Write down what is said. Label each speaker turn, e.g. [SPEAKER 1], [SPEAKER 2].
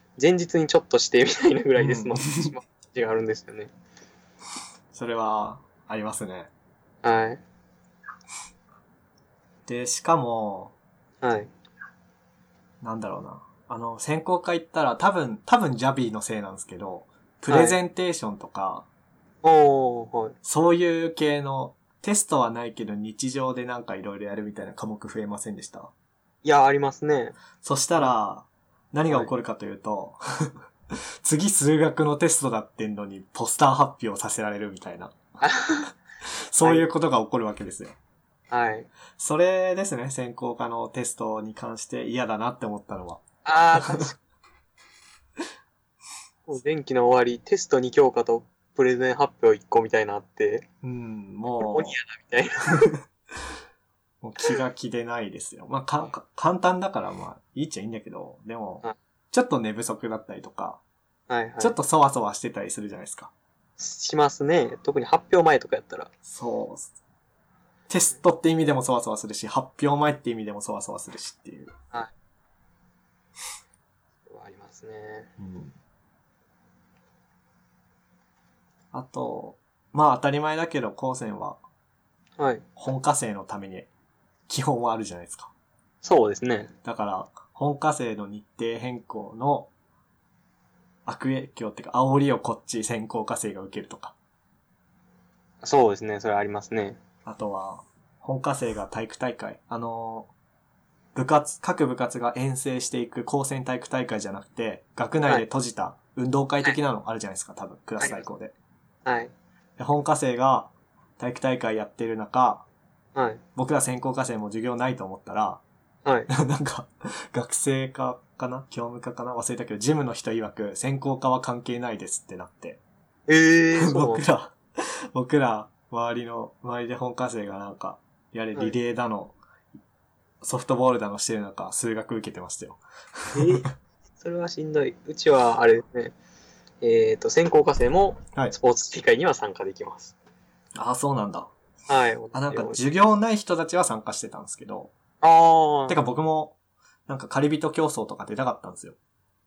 [SPEAKER 1] 前日にちょっとしてみたいなぐらいで済ませてしまう感じがあるんですよね。
[SPEAKER 2] それは、ありますね。
[SPEAKER 1] はい。
[SPEAKER 2] で、しかも、
[SPEAKER 1] はい。
[SPEAKER 2] なんだろうな。あの、選考会行ったら、多分、多分 Javi のせいなんですけど、プレゼンテーションとか、
[SPEAKER 1] おー、はい。
[SPEAKER 2] そういう系の、テストはないけど日常でなんかいろいろやるみたいな科目増えませんでした
[SPEAKER 1] いや、ありますね。
[SPEAKER 2] そしたら、何が起こるかというと、 次数学のテストだってんのにポスター発表させられるみたい な。そういうことが起こるわけですよ。
[SPEAKER 1] はい。
[SPEAKER 2] それですね、専攻科のテストに関して嫌だなって思ったのは。
[SPEAKER 1] あー、確かに。前期の終わり、テスト2教科とプレゼン発表1個みたいなのあって、
[SPEAKER 2] うん、
[SPEAKER 1] こ
[SPEAKER 2] も
[SPEAKER 1] れ鬼やなみたい
[SPEAKER 2] う、 もう気が気でないですよ。まあ、か、か簡単だからまあ、いいっちゃいいんだけど、でも
[SPEAKER 1] はい、
[SPEAKER 2] ちょっと寝不足だったりとか、
[SPEAKER 1] な。はいはい。
[SPEAKER 2] ちょっとそわそわしてたりするじゃないですか。
[SPEAKER 1] しますね。特に発表前とかやったら。
[SPEAKER 2] そう。テストって意味でもそわそわするし、発表前って意味でもそわそわするしっていう。
[SPEAKER 1] ありますね。
[SPEAKER 2] あと、まあ当たり前だけど、高専は
[SPEAKER 1] はい。
[SPEAKER 2] 本科生のために基本はあるじゃないですか。
[SPEAKER 1] そうですね。
[SPEAKER 2] だから、本科生の日程変更の悪影響っていうか、煽りをこっち先行科生が受けるとか。
[SPEAKER 1] そうですね。それありますね。
[SPEAKER 2] あとは、本科生が体育大会。あのー、部活、各部活が遠征していく高専体育大会じゃなくて、学内で閉じた運動会的なのあるじゃないですか、多分、クラス対抗で。
[SPEAKER 1] はい。
[SPEAKER 2] で本科生が体育大会やってる中、
[SPEAKER 1] はい。
[SPEAKER 2] 僕ら専攻科生も授業ないと思ったら、
[SPEAKER 1] はい。
[SPEAKER 2] なんか、学生科かな教務科かな忘れたけど、ジムの人曰く、専攻科は関係ないですってなって。
[SPEAKER 1] ええー、そう
[SPEAKER 2] 僕。ら、僕ら、周りの、周りで本科生がなんか、やれ、
[SPEAKER 1] はい
[SPEAKER 2] リレーだの、ソフトボールだのしてる中、数学受けてましたよ。
[SPEAKER 1] えーそれはしんどい。うちは、あれですね。えっ、と、専攻科生も
[SPEAKER 2] はい
[SPEAKER 1] ス。ポーツ大会には参加できます。
[SPEAKER 2] ああ、そうなんだ。
[SPEAKER 1] はい。
[SPEAKER 2] あ、なんか、授業ない人たちは参加してたんですけど、
[SPEAKER 1] ああ。
[SPEAKER 2] てか、僕も、なんか、カリビト競争とか出たかったんですよ。